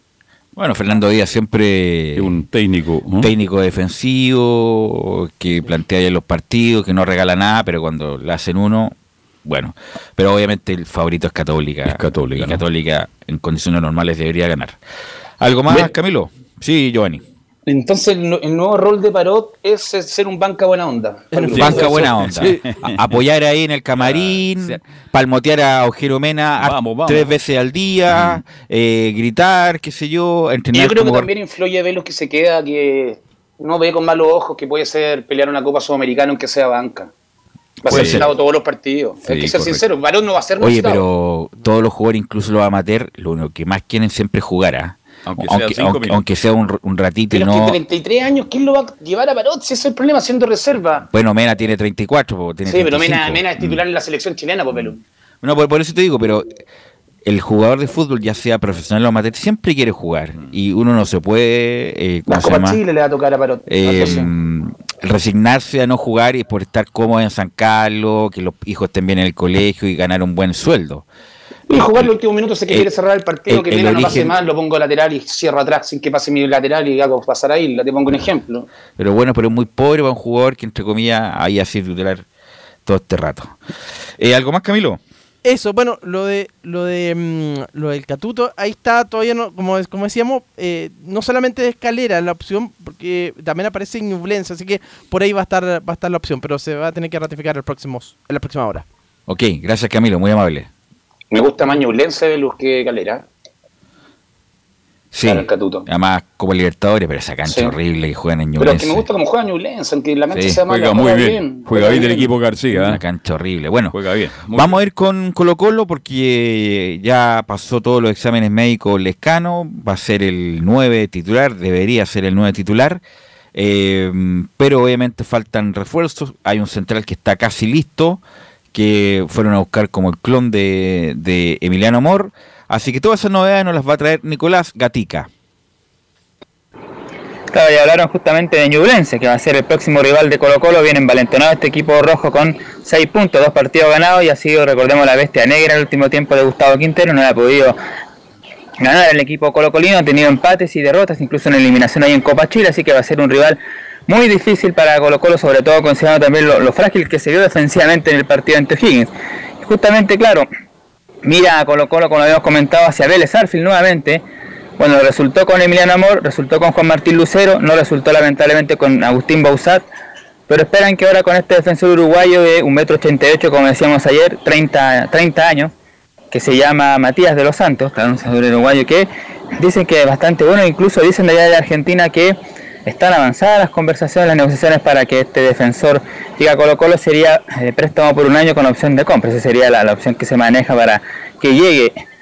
Bueno, Fernando Díaz siempre un técnico, un técnico defensivo que plantea ya los partidos, que no regala nada, pero cuando le hacen uno, bueno. Pero obviamente el favorito es Católica. Es Católica, Y ¿no? Católica en condiciones normales debería ganar. ¿Algo más, Bien. Camilo? Sí, Giovanni. Entonces, el, el nuevo rol de Parot es ser un banca buena onda. Banca buena onda. A- apoyar ahí en el camarín, palmotear a Ojero Mena a- Vamos, vamos. tres veces al día, eh, gritar, qué sé yo, entrenar yo creo que también influye Velos que se queda, que no ve con malos ojos que puede ser pelear una Copa Sudamericana aunque sea banca. Va a ser lado todos los partidos. Sí, Hay que ser correcto. sincero, Varón no va a ser Oye, necesitado. pero todos los jugadores, incluso los amateur, lo único que más quieren siempre es jugar, ¿ah? Aunque aunque, cinco aunque- aunque sea un, un ratito y Pero es no... que 33 años, ¿quién lo va a llevar a Parot? Si ese es el problema, siendo reserva. Bueno, Mena tiene 34, po, tiene Sí, pero 35. Mena, Mena es titular en la selección chilena, pues Pelu. No, por, por eso te digo, pero el jugador de fútbol, ya sea profesional o amateur, siempre quiere jugar. Y uno no se puede... Eh, ¿cómo La se Copa llama? Chile le va a tocar a Parot. Eh, Atención. resignarse a no jugar y por estar cómodo en San Carlos, que los hijos estén bien en el colegio y ganar un buen sueldo. Y jugar los últimos minutos, sé que el- quiere cerrar el partido, el- que el Mena no pase más, lo pongo lateral y cierro atrás sin que pase mi lateral y hago pasar ahí. Te pongo un ejemplo. Pero bueno, pero es muy pobre para un jugador que, entre comillas, ahí ha sido titular todo este rato. Eh, ¿Algo más, Camilo? Eso, bueno, lo de lo de mm, lo del Catuto, ahí está todavía no, como como decíamos, eh, no solamente de escalera la opción, porque también aparece Ñublense, así que por ahí va a estar va a estar la opción, pero se va a tener que ratificar el próximos, en la próxima hora. Ok, gracias, Camilo, muy amable. Me gusta más Ñublense de Luz que Calera. Sí, Claro, el Catuto. además como Libertadores, pero esa cancha Sí. horrible que juegan en Pero es que Ñublense. me gusta cómo juega Ñublense, aunque la cancha Sí, sea mala. Juega muy bien. Juega bien el equipo García. Una ¿eh? cancha horrible. Bueno, Juega bien. muy vamos a ir con Colo Colo porque ya pasó todos los exámenes médicos Lescano, va a ser el 9 titular, debería ser el 9 titular, eh, pero obviamente faltan refuerzos, hay un central que está casi listo, que fueron a buscar como el clon de, de Emiliano Amor, así que todas esas novedades nos las va a traer Nicolás Gatica. Claro, ya hablaron justamente de Ñublense, que va a ser el próximo rival de Colo Colo. Viene envalentonado este equipo rojo con 6 puntos, dos partidos ganados y ha sido, recordemos, la bestia negra el último tiempo de Gustavo Quintero. No ha podido ganar el equipo colocolino, ha tenido empates y derrotas, incluso en eliminación ahí en Copa Chile, así que va a ser un rival muy difícil para Colo Colo, sobre todo considerando también lo, frágil que se vio defensivamente en el partido ante Higgins. Justamente, claro, mira a Colo Colo, como habíamos comentado, hacia Vélez Arfield nuevamente. Bueno, resultó con Emiliano Amor, resultó con Juan Martín Lucero, no resultó lamentablemente con Agustín Bausat, pero esperan que ahora con este defensor uruguayo de 1,88m, como decíamos ayer, 30, 30 años, que se llama Matías de los Santos, claro, un uruguayo que dicen que es bastante bueno, incluso dicen de allá de Argentina que están avanzadas las conversaciones, las negociaciones para que este defensor llegue a Colo Colo sería de préstamo por un año con opción de compra, esa sería la, la opción que se maneja para que llegue